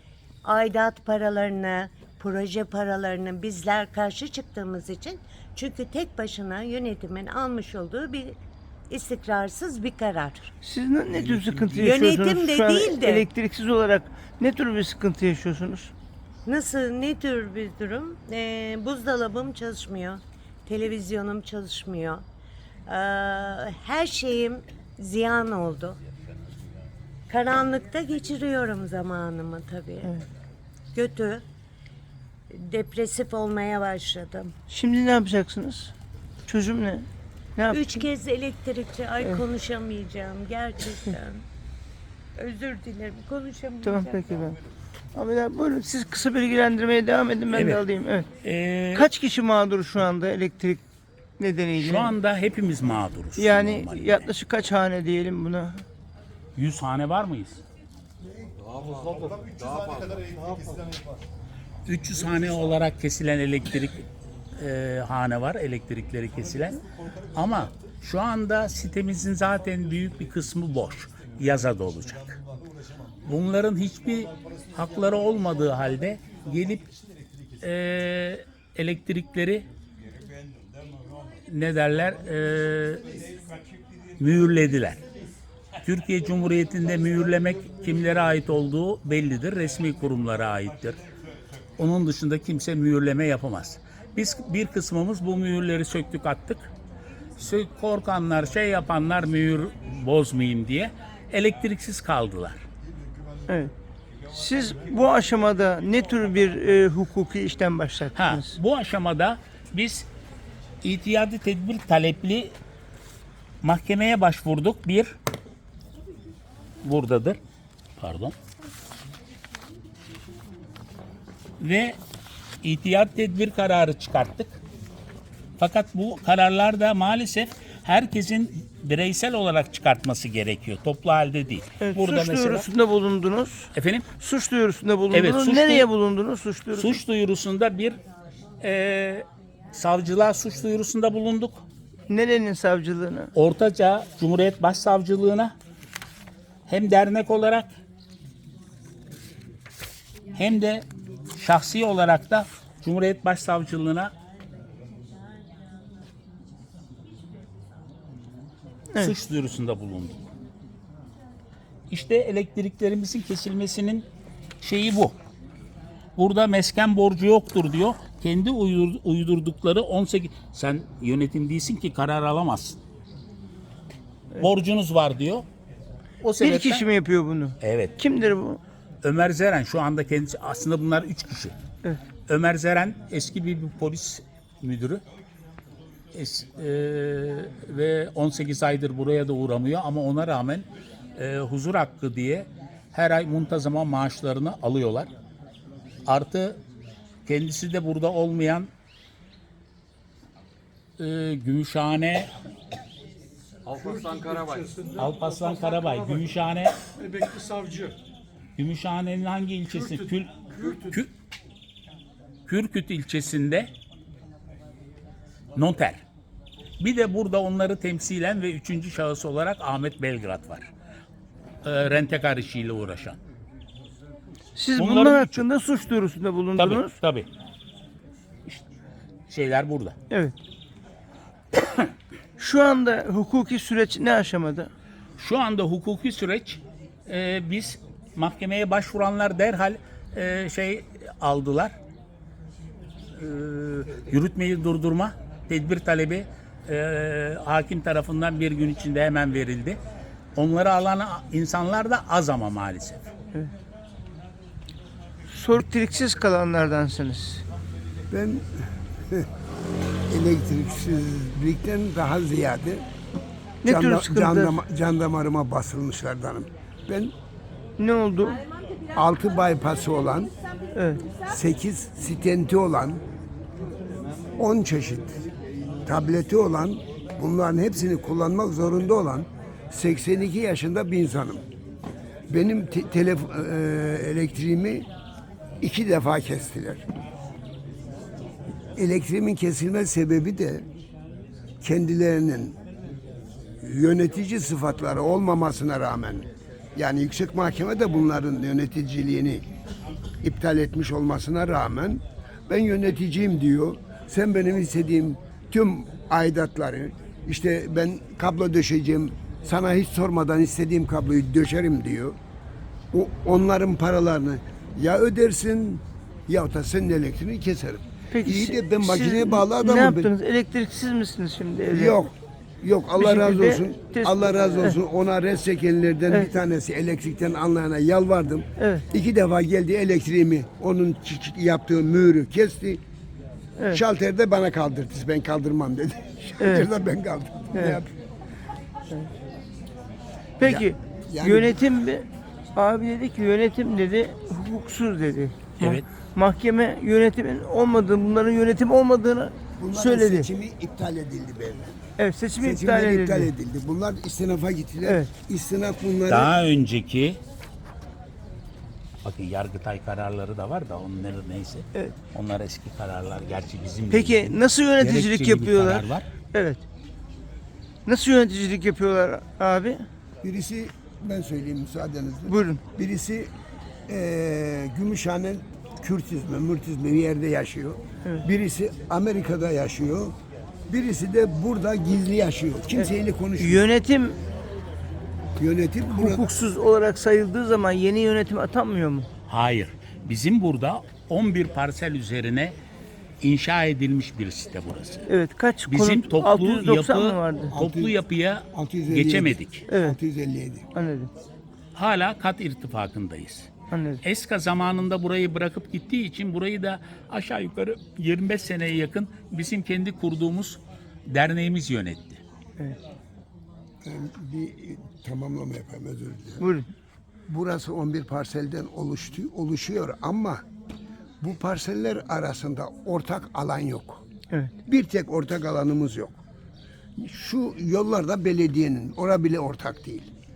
aidat paralarını, proje paralarını bizler karşı çıktığımız için çünkü tek başına yönetimin almış olduğu bir istikrarsız bir karar. Siz ne, ne tür sıkıntı Yönetim yaşıyorsunuz? de Şu an değil de- Elektriksiz olarak ne tür bir sıkıntı yaşıyorsunuz? Nasıl, ne tür bir durum? Ee, buzdolabım çalışmıyor, televizyonum çalışmıyor. Ee, her şeyim ziyan oldu. Karanlıkta geçiriyorum zamanımı tabii. Kötü. Depresif olmaya başladım. Şimdi ne yapacaksınız? Çözüm ne? Ne yap? Üç kez elektrikçi, ay konuşamayacağım gerçekten. Özür dilerim, konuşamayacağım. Tamam peki ben. Abiler buyurun siz kısa bilgilendirmeye devam edin ben de Evet. alayım. Evet. Ee, Kaç kişi mağdur şu anda elektrik nedeniyle? Şu anda hepimiz mağduruz. yani normalde. yaklaşık kaç hane diyelim buna? 100 hane var mıyız? Toplam 300 tane kadar elektrik kesilen ev var. 300 hane olarak kesilen elektrik e, hane var, elektrikleri kesilen. Ama şu anda sitemizin zaten büyük bir kısmı boş. Yaza da olacak. Bunların hiçbir hakları olmadığı halde gelip e, elektrikleri ne derler e, mühürlediler. Türkiye Cumhuriyeti'nde mühürlemek kimlere ait olduğu bellidir. Resmi kurumlara aittir. Onun dışında kimse mühürleme yapamaz. Biz bir kısmımız bu mühürleri söktük attık. Korkanlar, şey yapanlar mühür bozmayayım diye elektriksiz kaldılar. Evet. Siz bu aşamada ne tür bir e, hukuki işlem Ha, başlattınız? bu aşamada biz itiyadi tedbir talepli mahkemeye başvurduk. Bir buradadır. Pardon. Ve itiyat tedbir kararı çıkarttık. Fakat bu kararlar da maalesef herkesin bireysel olarak çıkartması gerekiyor. Toplu halde değil. Evet, Burada suç mesela duyurusunda bulundunuz. efendim Suç duyurusunda bulundunuz. Evet, suç Nereye duy- bulundunuz suç duyurusu? suç duyurusunda bir e, savcılığa suç duyurusunda bulunduk. Nerenin savcılığına? Ortaca Cumhuriyet Başsavcılığına hem dernek olarak hem de şahsi olarak da Cumhuriyet Başsavcılığına suç duyurusunda bulundum. İşte elektriklerimizin kesilmesinin şeyi bu. Burada mesken borcu yoktur diyor. Kendi uydur- uydurdukları 18 sen yönetim değilsin ki karar alamazsın. Borcunuz var diyor. O Bir sebepten kişi mi yapıyor bunu? Evet. Kimdir bu? Ömer Zeren şu anda kendisi aslında bunlar üç kişi. Evet. Ömer Zeren eski bir, bir polis müdürü. Es- e, ve 18 aydır buraya da uğramıyor ama ona rağmen e, huzur hakkı diye her ay muntazama maaşlarını alıyorlar. Artı kendisi de burada olmayan e, Gümüşhane, Alparslan Karabay. Alparslan Karabay, Gümüşhane Emekli savcı. Gümüşhane'nin hangi ilçesi? Kül, Kü- Kürküt ilçesinde noter. Bir de burada onları temsilen ve üçüncü şahıs olarak Ahmet Belgrad var. Ee, rentekar işiyle uğraşan. Siz Bunların bunlar üçü. hakkında suç duyurusunda Tabii bulundunuz. tabii. İşte şeyler burada. Evet. Şu anda hukuki süreç ne aşamada? Şu anda hukuki süreç e, biz mahkemeye başvuranlar derhal e, şey aldılar. E, yürütmeyi durdurma tedbir talebi e, hakim tarafından bir gün içinde hemen verildi. Onları alan insanlar da az ama maalesef. Elektriksiz kalanlardansınız. Ben elektriksizlikten daha ziyade Ne can, tür sıkıntı? can, can damarıma basılmışlardanım. Ben Ne oldu? 6 bypass'ı olan, Evet. 8 stenti olan, 10 çeşit tableti olan, bunların hepsini kullanmak zorunda olan 82 yaşında bir insanım. Benim te- telef- e, elektriğimi iki defa kestiler. Elektriğimin kesilme sebebi de kendilerinin yönetici sıfatları olmamasına rağmen yani yüksek mahkeme de bunların yöneticiliğini iptal etmiş olmasına rağmen ben yöneticiyim diyor. Sen benim istediğim tüm aidatları işte ben kablo döşeceğim sana hiç sormadan istediğim kabloyu döşerim diyor. O, onların paralarını ya ödersin ya da senin elektriğini keserim. İyi si- de ben makineye bağlı Ne adamım. ben. yaptınız? Elektriksiz misiniz şimdi evde? Yok. Yok Allah razı olsun. Allah razı olsun. Ona res çekenlerden Evet. bir tanesi elektrikten anlayana yalvardım. Evet. İki defa geldi elektriğimi onun yaptığı mühürü kesti. Evet. Şalterde bana kaldırdı. Ben kaldırmam dedi. Şalterde ben kaldırdım. Ne Evet. Peki yani- yönetim mi? Abi dedi ki yönetim dedi hukuksuz dedi. Evet. Mahkeme yönetimin olmadığı, bunların yönetim olmadığını Bunların söyledi. seçimi iptal edildi beyler. Evet seçimi iptal edildi. iptal edildi. Bunlar istinafa gittiler. Evet. İstinaf bunları Daha önceki Bakın Yargıtay kararları da var da onları neyse. Evet. Onlar eski kararlar. Gerçi bizim Peki nasıl yöneticilik yapıyorlar? karar var. Evet. Nasıl yöneticilik yapıyorlar abi? birisi ben söyleyeyim müsaadenizle. Buyurun. Birisi eee Gümüşhane Kürtizmi, Mürtizmi bir yerde yaşıyor. Birisi Amerika'da yaşıyor. Birisi de burada gizli yaşıyor. Kimseyle konuşmuyor. Yönetim Yönetim burada. hukuksuz olarak sayıldığı zaman yeni yönetim atanmıyor mu? Hayır. Bizim burada 11 parsel üzerine inşa edilmiş bir site burası. Evet kaç Bizim konut? toplu 690 yapı mı vardı? toplu yapıya 657. geçemedik. Evet. 657. Anladım. Hala kat irtifakındayız. Anladım. Eska zamanında burayı bırakıp gittiği için burayı da aşağı yukarı 25 seneye yakın bizim kendi kurduğumuz derneğimiz yönetti. Ben bir tamamlama yapayım özür dilerim. Buyurun. Burası 11 parselden oluştu, oluşuyor ama bu parseller arasında ortak alan yok. Evet. Bir tek ortak alanımız yok. Şu yollarda belediyenin, ora bile ortak değil.